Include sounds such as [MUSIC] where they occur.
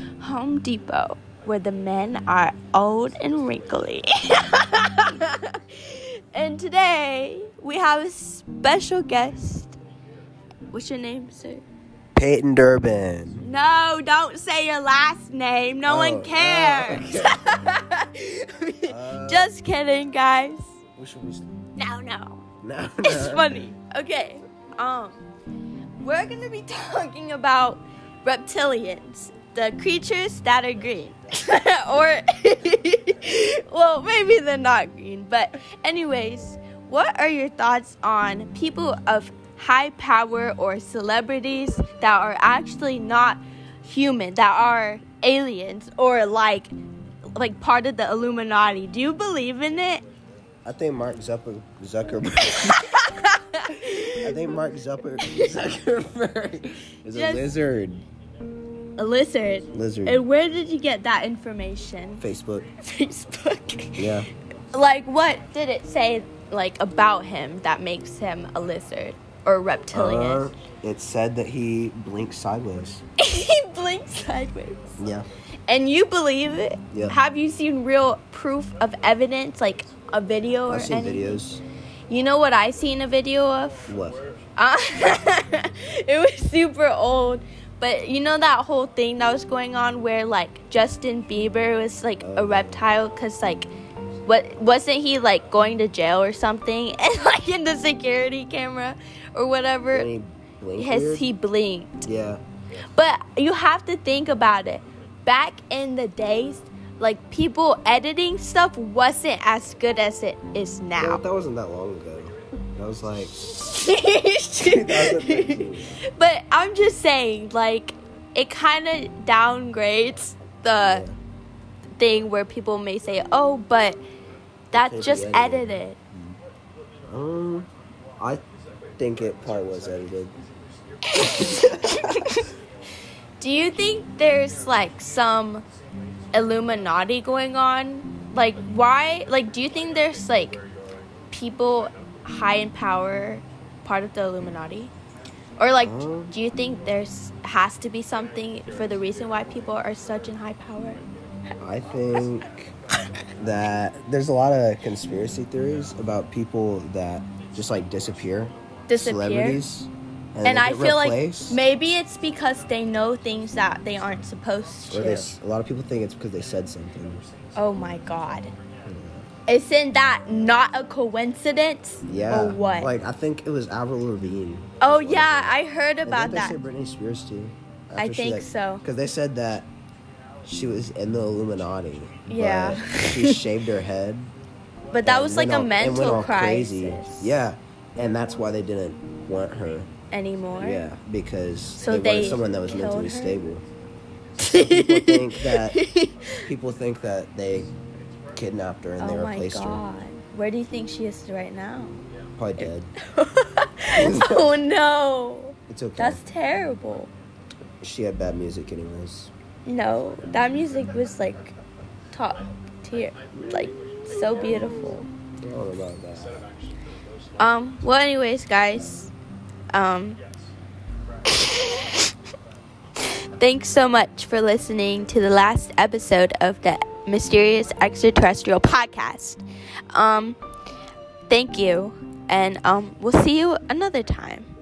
Home Depot, where the men are old and wrinkly. [LAUGHS] and today we have a special guest. What's your name, sir? Peyton Durbin. No, don't say your last name. No Oh, one oh, cares. [LAUGHS] Just kidding, guys. What should we? No, no. [LAUGHS] No, It's funny. Okay. Um, we're gonna be [LAUGHS] talking about reptilians, the creatures that are green, [LAUGHS] or [LAUGHS] well, maybe they're not green. But anyways, what are your thoughts on people of high power or celebrities that are actually not human, that are aliens or like like part of the Illuminati? Do you believe in it? I think Mark Zucker, [LAUGHS] Zuckerberg. I think Mark Zucker, Zuckerberg is Just- a lizard. A lizard. Lizard. And where did you get that information? Facebook. [LAUGHS] Facebook. Yeah. Like, what did it say, like, about him that makes him a lizard or reptilian? Uh, it said that he blinks sideways. [LAUGHS] he blinks sideways. Yeah. And you believe it? Yeah. Have you seen real proof of evidence, like a video or I've seen anything? videos. You know what I seen a video of? What? Uh, [LAUGHS] it was super old. But you know that whole thing that was going on where like Justin Bieber was like a Oh. reptile cuz like what wasn't he like going to jail or something [LAUGHS] and like in the security camera or When whatever he blinked has weird? he blinked. Yeah. But you have to think about it. Back in the days, like people editing stuff wasn't as good as it is That, now. [LAUGHS] [LAUGHS] that wasn't that long ago. That was like. but I'm just saying, like, it kind of downgrades the thing where people may say, "Oh, but that's Could've just been edited." edited." Um, I think it part was edited. Do you think there's like some Illuminati going on? Like, why? Like, do you think there's like people high in power part of the Illuminati? Or like, Um. do you think there's has to be something for the reason why people are such in high power? I think that there's a lot of conspiracy theories about people that just like disappear, Disappear. celebrities, and, And they I get feel replaced. like maybe it's because they know things that they aren't supposed to. Or they, s- a lot of people think it's because they said something. Oh my god. Isn't that not a coincidence? Yeah. Or Oh, what? Like I think it was Avril Lavigne. oh yeah, I heard And didn't about they that. say Britney Spears too? I think so. Because they said that she was in the Illuminati. but Yeah. [LAUGHS] she shaved her head. but that and was like went a all- and went mental all crisis. Yeah, and that's why they didn't want her. Anymore. [LAUGHS] Yeah, because So they, they wanted someone that was killed mentally her? [LAUGHS] stable. People think that people think that they kidnapped her and they oh my replaced god. Where do you think she is right [LAUGHS] now? [LAUGHS] her. Probably dead. oh no. It's okay. That's terrible. She had bad music, anyways. No, that music was like top tier. Like so beautiful. I don't know about that. Um, well anyways guys. Um [LAUGHS] Thanks so much for listening to the last episode of the Mysterious Extraterrestrial Podcast. Um [LAUGHS] thank you and um we'll see you another time.